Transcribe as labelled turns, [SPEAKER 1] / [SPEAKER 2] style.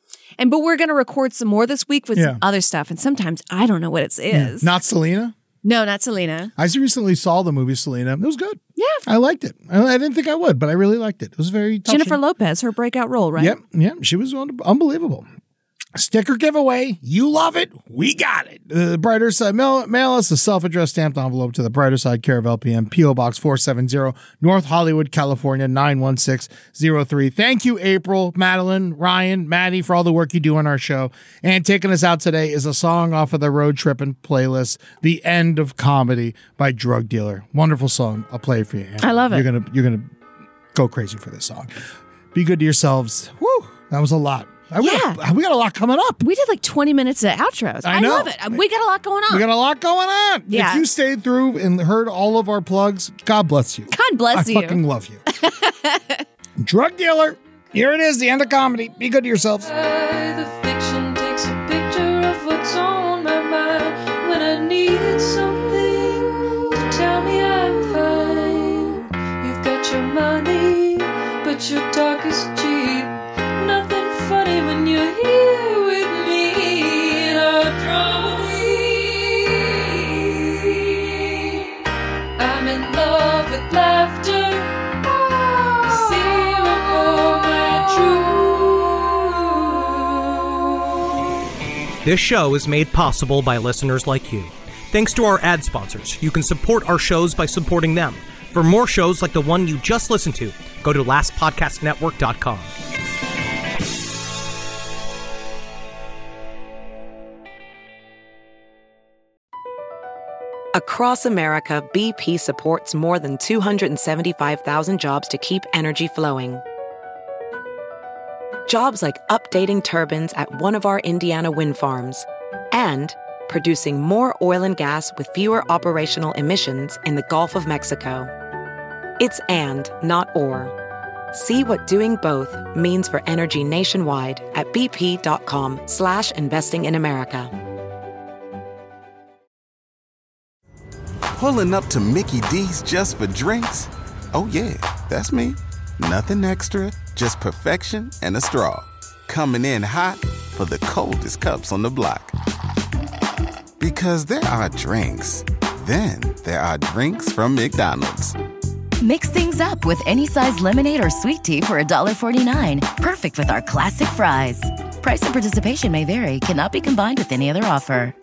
[SPEAKER 1] And but we're going to record some more this week with
[SPEAKER 2] Yeah.
[SPEAKER 1] some other stuff and sometimes I don't know what it is.
[SPEAKER 2] Not Selena.
[SPEAKER 1] no, not Selena.
[SPEAKER 2] I recently saw the movie Selena. It was good.
[SPEAKER 1] Yeah.
[SPEAKER 2] I liked it. I, I didn't think I would, but I really liked it. It was very touching.
[SPEAKER 1] Jennifer Lopez, her breakout role, right?
[SPEAKER 2] Yep, yep. She was un- unbelievable. Sticker giveaway. You love it. We got it. The Brighter Side mail, mail us a self-addressed stamped envelope to the Brighter Side Care of LPM PO Box 470 North Hollywood, California 91603. Thank you April, Madeline, Ryan, Maddie for all the work you do on our show. And taking us out today is a song off of the Road Trip and playlist, The End of Comedy by Drug Dealer. Wonderful song. I'll play it for you. Anna.
[SPEAKER 1] I love it.
[SPEAKER 2] You're going to you're going to go crazy for this song. Be good to yourselves. Woo, that was a lot. I- we got-
[SPEAKER 1] Yeah.
[SPEAKER 2] we got a lot coming up.
[SPEAKER 1] We did like 20 minutes of outros.
[SPEAKER 2] I
[SPEAKER 1] I,
[SPEAKER 2] know.
[SPEAKER 1] love it. We got a lot going on.
[SPEAKER 2] We got a lot going on.
[SPEAKER 1] Yeah.
[SPEAKER 2] If you stayed through and heard all of our plugs, God bless you.
[SPEAKER 1] God bless
[SPEAKER 2] I
[SPEAKER 1] you.
[SPEAKER 2] fucking love you. Drug dealer. Here it is, the end of comedy. Be good to yourselves.
[SPEAKER 3] The fiction takes a picture of what's on my mind when I need something to tell me I'm fine. You've got your money, but your talk is cheap. Nothing funny when you're here with me in our comedy. I'm in love with laughter. Zero for my truth.
[SPEAKER 4] This show is made possible by listeners like you. Thanks to our ad sponsors, you can support our shows by supporting them. For more shows like the one you just listened to, go to lastpodcastnetwork.com.
[SPEAKER 5] Across America, BP supports more than 275,000 jobs to keep energy flowing. Jobs like updating turbines at one of our Indiana wind farms and producing more oil and gas with fewer operational emissions in the Gulf of Mexico. It's and, not or. See what doing both means for energy nationwide at bp.com slash investing in America.
[SPEAKER 6] Pulling up to Mickey D's just for drinks? Oh, yeah, that's me. Nothing extra, just perfection and a straw. Coming in hot for the coldest cups on the block. Because there are drinks, then there are drinks from McDonald's.
[SPEAKER 7] Mix things up with any size lemonade or sweet tea for $1.49. Perfect with our classic fries. Price and participation may vary, cannot be combined with any other offer.